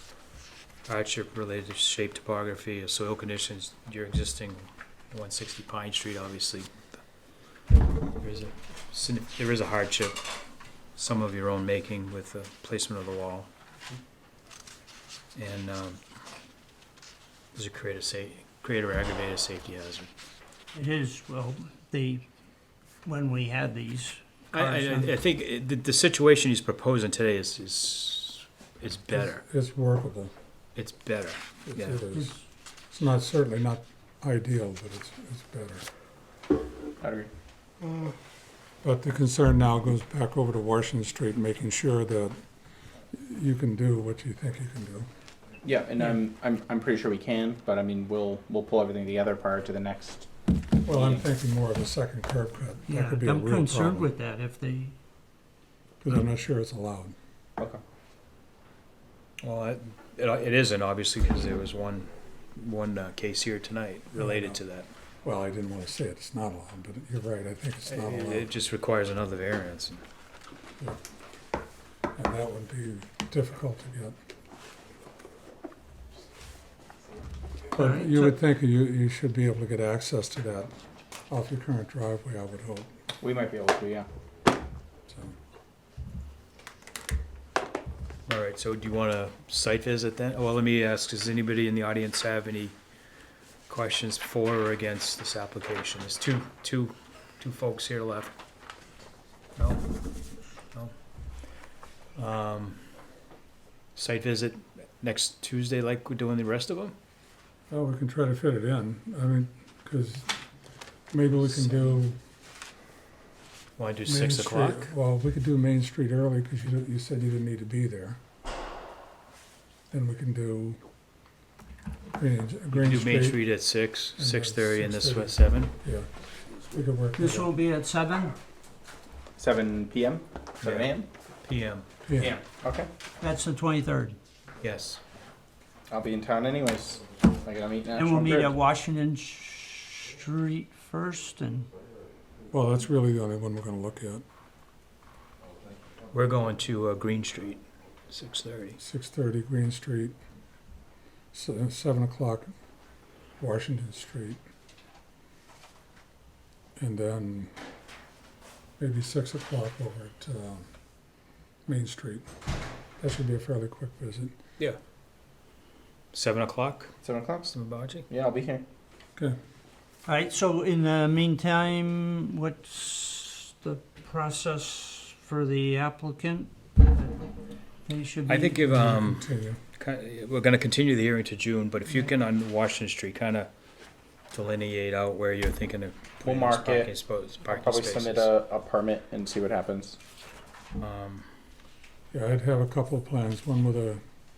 Hardship related to shape, topography, or soil conditions, your existing one sixty Pine Street, obviously. There is a, signif- there is a hardship, some of your own making with the placement of the wall. And, um, does it create a sa- create or aggravate a safety hazard? It is, well, the, when we had these, I, I, Carson. I think it- the, the situation he's proposing today is, is, is better, It's workable. it's better. It Yeah. it is. It's not, certainly not ideal, but it's, it's better. I agree. But the concern now goes back over to Washington Street, making sure that you can do what you think you can do. Yeah, and I'm, I'm, I'm pretty sure we can, but I mean, we'll, we'll pull everything together prior to the next. Well, I'm thinking more of a second curb cut. That yeah, could be a I'm real concerned problem, with that if they, because I'm not sure it's allowed. Okay. Well, it, it it isn't obviously because there was one, one uh, case here tonight related to that. Well, I didn't want to say it, it's not allowed, but you're right, I think it's not It it allowed. just requires another variance. And that would be difficult to get. But Alright, you so- would think you, you should be able to get access to that off your current driveway, I would hope. We might be able to, yeah. So, All right, so do you want a site visit then? Well, let me ask, does anybody in the audience have any questions for or against this application? There's two, two, two folks here left. No? No? Um, Site visit next Tuesday like we're doing the rest of them? Well, we can try to fit it in, I mean, because maybe we can do. Want to do Main six Street- o'clock? Well, we could do Main Street early, because you, don't- you said you didn't need to be there. Then we can do Green, We Green do Main Street, Street at six, then six thirty, and this 6:30. was seven? yeah, we could work. this that out. will be at seven, Seven PM, seven Yeah. AM? PM, Yeah, Okay, that's the twenty-third. yes. I'll be in town anyways. I gotta meet And we'll National meet at Grid. Washington Street first and, well, that's really the only one we're gonna look at, We're going to uh, Green Street, six thirty. six thirty Green Street, se- seven o'clock Washington Street. And then maybe six o'clock over at, um, Main Street. That should be a fairly quick visit. Seven o'clock, Seven o'clock? Mr. Mabaji? Yeah, I'll be here. all right, so in the meantime, what's the process for the applicant? They should be. I think if, um, Continue. ki- we're gonna continue the hearing to June, but if you can on Washington Street, kinda delineate out where you're thinking of. putting We'll these mark it. parking spos- I'll Parking probably submit spaces. a, a permit and see what happens. Um, Yeah, I'd have a couple of plans, one with a